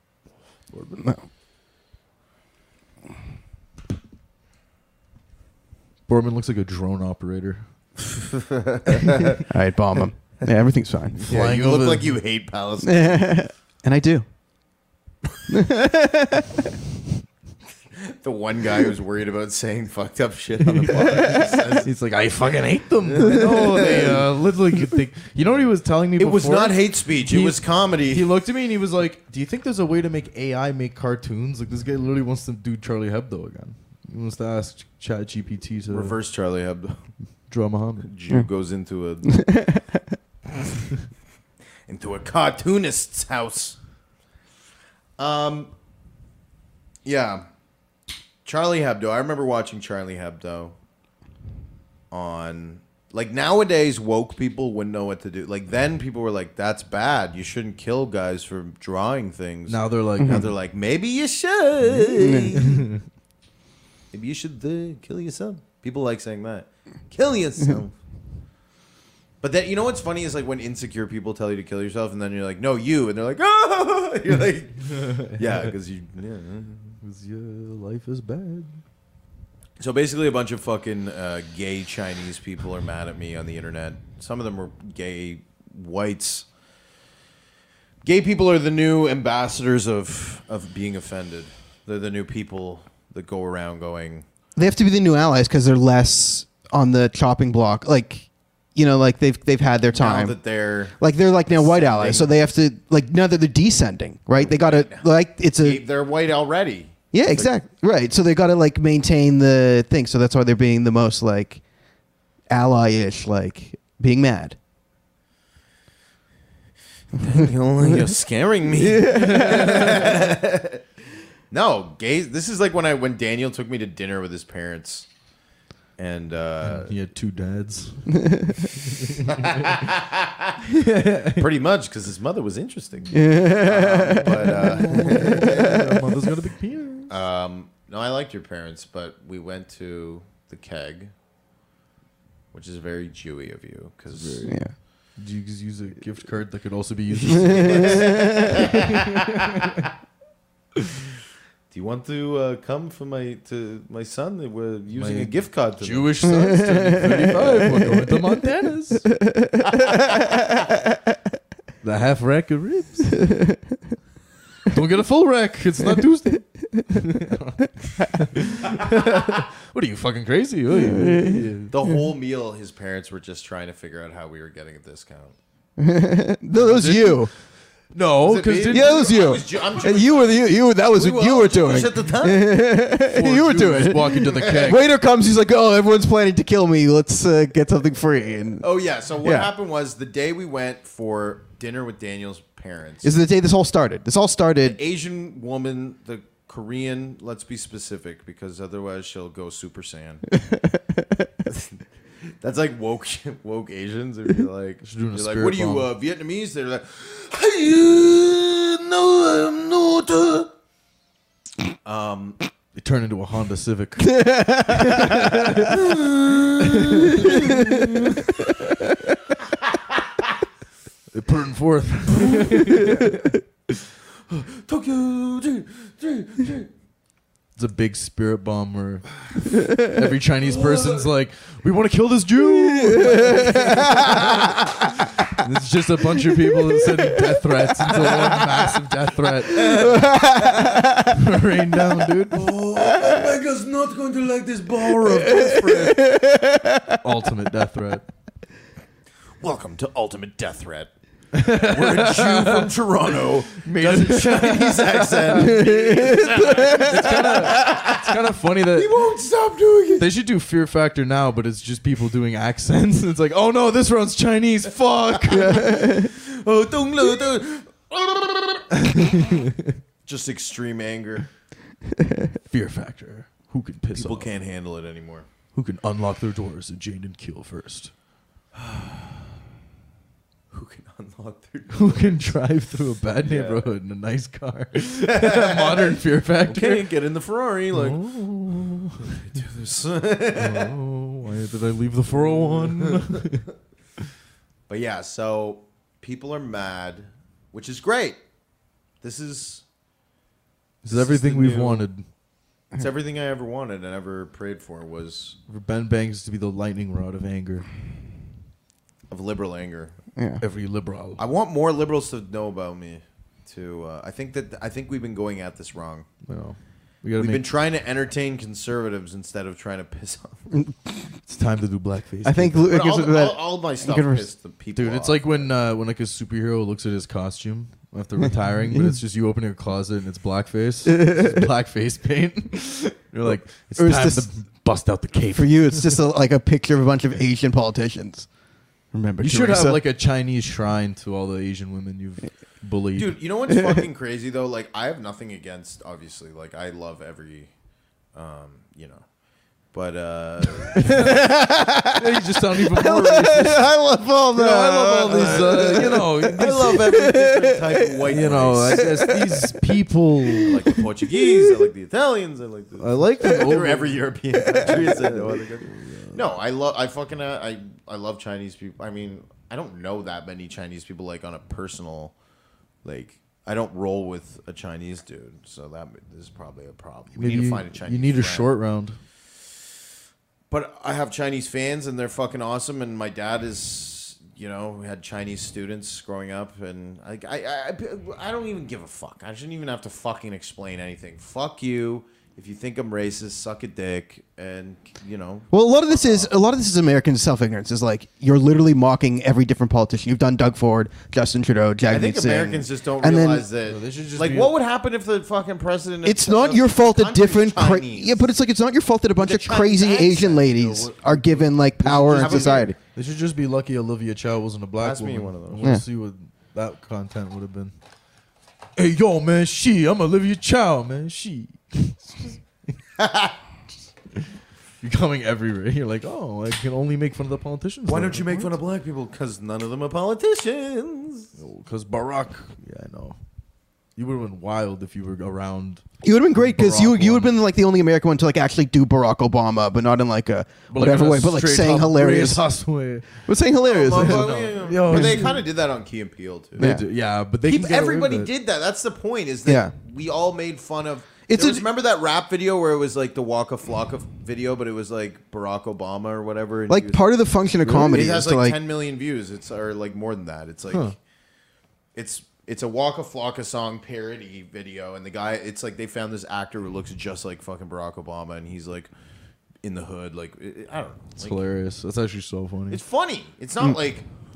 No. Borman looks like a drone operator. All right, bomb him. Yeah, everything's fine. Yeah, Flying you look over- like you hate Palestine. and I do. the one guy who's worried about saying fucked up shit on the podcast. He's like, I fucking hate them. oh, they uh, literally could think. You know what he was telling me? It was before? not hate speech. It He- was comedy. He looked at me and he was like, "Do you think there's a way to make AI make cartoons? Like this guy literally wants to do Charlie Hebdo again. He wants to ask Chat GPT to Reverse Charlie Hebdo. draw Muhammad. Jew goes into a into a cartoonist's house. Um, yeah, Charlie Hebdo. I remember watching Charlie Hebdo on like nowadays woke people wouldn't know what to do. Like then people were like, "That's bad. You shouldn't kill guys for drawing things." Now they're like, now they're like, "Maybe you should. Maybe you should uh, kill yourself." People like saying that, "Kill yourself." But then you know what's funny is like when insecure people tell you to kill yourself, and then you're like, "No, you," and they're like, "Oh," you're like, "Yeah," because you. Yeah. "Your life is bad." So basically, a bunch of fucking uh, gay Chinese people are mad at me on the internet. Some of them are gay whites. Gay people are the new ambassadors of of being offended. They're the new people that go around going, they have to be the new allies because they're less on the chopping block. Like, you know, like they've they've had their now time. that they're like they're like now white allies, so Descending. they have to like now that they're descending, right? They got to like it's a they're white already. yeah, exactly right. So they got to like maintain the thing. So that's why they're being the most like ally-ish, like being mad. You're scaring me. no, gays. This is like when I when Daniel took me to dinner with his parents, and uh, He had two dads. pretty much because his mother was interesting. Um, but uh, Mother's got a big penis. um, no, I liked your parents, but we went to the keg, which is very Jewy of you because Yeah, Do you just use a gift card that could also be used? as- Do you want to uh, come for my to my son? They We're using My a gift card. To them." Jewish sons turning 35 were going to Montana's. the half rack of ribs. Don't get a full rack. It's not Tuesday. what are you fucking crazy? What are you- The whole meal, his parents were just trying to figure out how we were getting a discount. No, that was you. No, Was it me? because Yeah, it was I you. was Ju- I'm And Jewish. you were the you, you that was We what you all were Jewish doing. at the time. you were doing it. walking to the keg. Waiter comes, he's like, "Oh, everyone's planning to kill me. Let's uh, get something free." And Oh yeah. So what Yeah. happened was the day we went for dinner with Daniel's parents, is the day this all started. This all started. Asian woman, the Korean. Let's be specific because otherwise she'll go Super Saiyan. That's like woke woke Asians. They're like, She's doing a you're like, spirit what are you bomb." uh, Vietnamese? They're like, "Hey, uh, no, I'm not. uh." You turn into a Honda Civic. They put it in fourth. Tokyo. dr- dr- dr- It's a big spirit bomb where every Chinese person's like, "We want to kill this Jew." And it's just a bunch of people sending death threats. It's a one massive death threat. Rain down, dude. Oh, Omega's not going to like this bar of different. Ultimate death threat. Welcome to Ultimate Death Threat. We're a Jew from Toronto. Made it Chinese accent. It's kind of funny that won't stop doing it. They should do Fear Factor now, but it's just people doing accents. It's like, oh no, this round's Chinese. Fuck. Oh, don't look, don't- Just extreme anger. Fear Factor. Who can piss People off? can't handle it anymore. Who can unlock their doors and Jane and kill first? Who can unlock their Who can drive through a bad Yeah. neighborhood in a nice car? Modern Fear Factor. can't get in the Ferrari like Oh, do this. oh, why did I leave the 401? But yeah, so people are mad, which is great. This is this is everything we've new- wanted. it's everything I ever wanted and ever prayed for was For Ben Bangs to be the lightning rod of anger. of liberal anger. Yeah. Every liberal. I want more liberals to know about me. To uh, I think that I think we've been going at this wrong. No. We gotta We've make, been trying to entertain conservatives instead of trying to piss off. it's time to do blackface. I think But all, Lucas. all, all my stuff can res- pissed the people. Dude, it's off. like when uh, when like a superhero looks at his costume after retiring, but it's just you open your closet and it's blackface, It's just blackface paint. You're like, it's Or time is this- to bust out the cape. For you, it's just a, like a picture of a bunch of Asian politicians. Remember, You should have Teresa? like a Chinese shrine to all the Asian women you've bullied. dude, you know what's fucking crazy though? Like, I have nothing against obviously. Like, I love every, um, you know, but uh, you just sound even more. racist. I love all You that. know, I love all these. Uh, you know, I love every different type of white. you know. I race. guess these people. I like the Portuguese. I like the Italians. I like the. I like them. through Over, every European country. It's in no, other country. no, I love. I fucking. Uh, I I love Chinese people. I mean, I don't know that many Chinese people like on a personal, like. I don't roll with a Chinese dude, so that is probably a problem. We Maybe need to you- find a Chinese. You need a friend. short round. But I have Chinese fans, and they're fucking awesome. And my dad is, you know, had Chinese students growing up, and I, I, I, I don't even give a fuck. I shouldn't even have to fucking explain anything. Fuck you. If you think I'm racist, suck a dick, and you know. Well, a lot of this is a lot of this is American self ignorance. Is like you're literally mocking every different politician. You've done Doug Ford, Justin Trudeau, I Jagmeet think Singh. Americans just don't And then- realize that. No, they should just like, be- what would happen if the fucking president? of- It's not of your the fault that country's different, cra- Chinese? yeah, but it's like it's not your fault that a bunch The of crazy Chinese Asian accent, ladies though, what- are given like power in have a- society. They should just be lucky Olivia Chow wasn't a black Pass me woman. one of those. I wanna Yeah. see what that content would have been. Hey yo, man, she. I'm Olivia Chow, man, she. You're coming everywhere. You're like, oh, I can only make fun of the politicians. Why don't you make fun of black people? Because none of them are politicians. Because Barack. Yeah, I know. You would have been wild if you were around. You would have been great because you Barack you would won. have been like the only American one to like actually do Barack Obama, but not in like a but like, whatever in a way, but like straight saying up hilarious, racist way. but saying hilarious. Well, Like, well, yeah, Yo, but they it's- kind of did that on Key and Peele too. They Yeah. do- Yeah. but they Keep- can get away with everybody it. did that. That's the point. Is that Yeah. we all made fun of It's There was- a, remember that rap video where it was like the Waka Flocka video, but it was like Barack Obama or whatever. and he like was- part of the function of comedy It is has to like, like, ten million views. It's or like more than that. It's like it's it's a Waka Flocka song parody video, and the guy. It's like they found this actor who looks just like fucking Barack Obama, and he's like in the hood. Like it- I don't know. It's Like, hilarious. That's actually so funny. it's funny. It's not like.